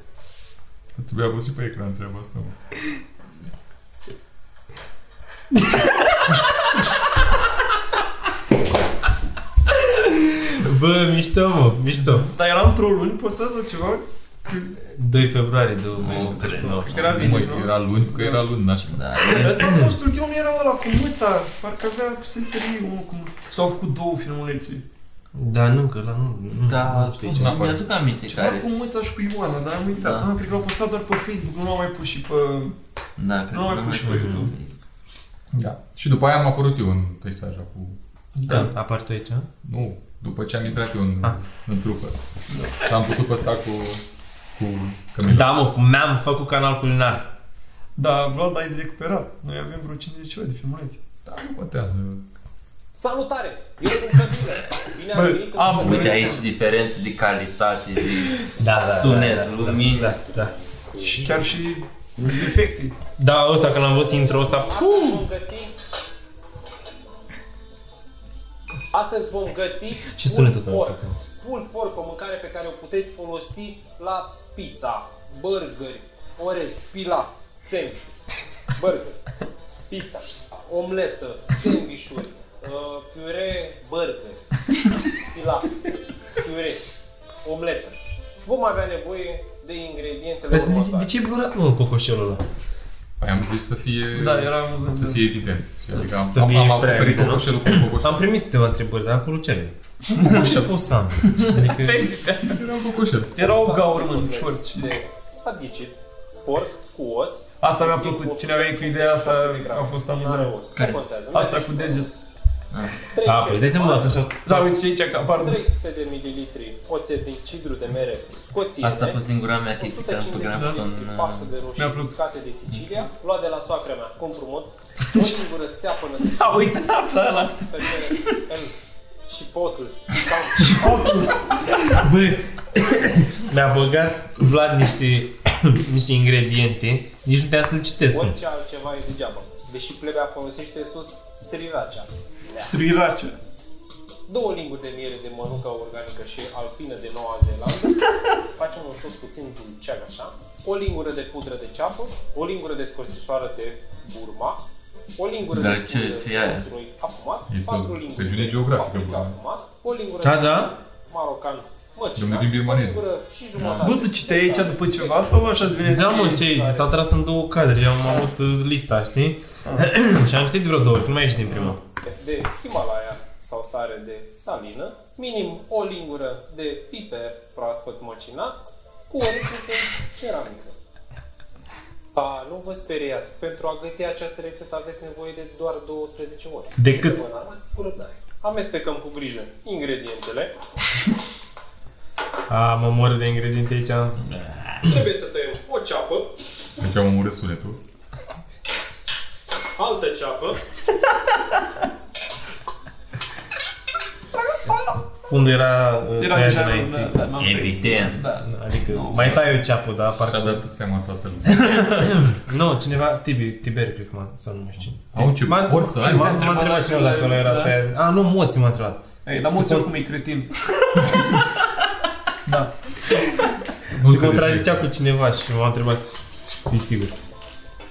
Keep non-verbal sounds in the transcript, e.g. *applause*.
Trebuia văzut și pe ecran treaba asta, mă. Bă, mișto, mă, mișto. Dar era într-o luni postat sau ceva? 2 februarie 2019. Cred că era vineri, Mă, nu? era luni, că era luni, n-aș Da, mă. Asta a fost ultimul, era ăla cu muța, parcă avea să-i sări unul cu muța. S-au făcut două filmulețe. Da, nu, că la nu... nu Da, nu deci, știu sunt- ce apare. mi-aduc aminte Ceva care... cu muța și cu Ioana, dar am uitat. Da. Da. Cred că l-au postat doar pe Facebook, nu l-au mai pus și pe... Da, nu l-au mai pus și pe YouTube. Da. Și după aia am apărut eu în peisaj cu... Da. Apar tu aici? Nu, după ce am intrat eu în, în trupă. Și am făcut pe ăsta cu... cu Camila. Da, mă, cum mi-am făcut canal culinar. Da, Vlad, ai de recuperat. Noi avem vreo 50 ceva de filmulețe. Da, nu contează. Salutare! Eu sunt Cătulă. Bine Bă, am venit în am- București. Uite aici diferențe de calitate, de Da, da, sunet, da, da, lumini. Da, da. Și chiar și efecte. Da, ăsta, când am văzut intro ăsta... Astăzi vom găti... Astăzi vom găti Ce pulled sunet ăsta de pork. tocmai? Pulled pork, o mâncare pe care o puteți folosi la pizza, burgeri, orez, pilat, sandwich, burger, pizza, omletă, sandvișuri, uh, piure, burger, pilat, piure, omletă. Vom avea nevoie de ingredientele Păi, De, de următoare. ce e blurat, mă, cocoșelul ăla? Păi am zis să fie... Da, era amuzant, Să da. fie evident. Și Adică am, să am, fie am prea acoperit evident, nu? cocoșelul cu cocoșelul. Am primit câteva întrebări, dar acolo ce ai? Cocoșel. Cum să am? Adică... Era un cocoșel. Era o gaură, mă, în short. și- de adghicit, porc cu os. Asta Da, mi-a plăcut. Cine a venit cu ideea asta a fost amuzant. N-are os. Care? Ah. Nu contează. Asta cu deget. Trei A, păi ceai dai seama mari, că așa... Da, uite și aici, că apar 300 de mililitri oțet din cidru de mere scoțiene. Asta a fost singura mea chestie care am 150 programat de în... litri pastă de Mi-a roșii plăcut. uscate de Sicilia, luat de la soacra mea, cu *laughs* împrumut, o singură țeapănă de A uitat ăla. pe mere, el și potul. Bă, mi-a băgat Vlad niște, *coughs* niște ingrediente, nici nu te-a să-l citesc. mă. Orice altceva e degeaba. Deși plebea folosește sus sriracha. Sriracha. două linguri de miere de mănuca organică și alpină de Noua *laughs* Zeelandă, facem un sos puțin dulceag așa, o lingură de pudră de ceapă, o lingură de scorțișoară de Burma, o lingură Dar de ce pudră fi de aia? usturoi afumat, Este patru o linguri regiune de geografică, paprika Burma. afumat, o lingură Da, de da. marocan măcina, Domnul din o birmaneză. Da. lingură și jumătate. Bă, tu citeai aici după ceva sau așa devine? Da, mă, ce s-a tras în două cadre, eu am avut uh, lista, știi? *coughs* și am citit de vreo două, ori, nu mai ieși din prima. de Himalaya sau sare de salină, minim o lingură de piper proaspăt măcinat cu o rețetă ceramică. Ba, nu vă speriați, pentru a găti această rețetă aveți nevoie de doar 12 ore. De cât? Să vă înarmați cu răbdare. Amestecăm cu grijă ingredientele. A, mă mor de ingrediente aici. Trebuie să tăiem o ceapă, Deci am omorât sunetul. altă ceapă, Fundul era, uh, Era tăiat deja, înainte. da, da, uh, Evident. Adică mai tai eu ceapă, da, Și-a parcă... dat seama *laughs* toată lumea. Nu, cineva, Tibi, Tiber, cred că m-a, sau nu mai știu. Au ce M-a- forță ai. M-a mă. m-a întrebat cineva dacă ăla era Da. tăiat. A, nu, moții m-a întrebat. Ei, dar mulți oricum e cretin. Da. Nu Se te contrazicea dezlegi. cu cineva și m-a întrebat să fii sigur.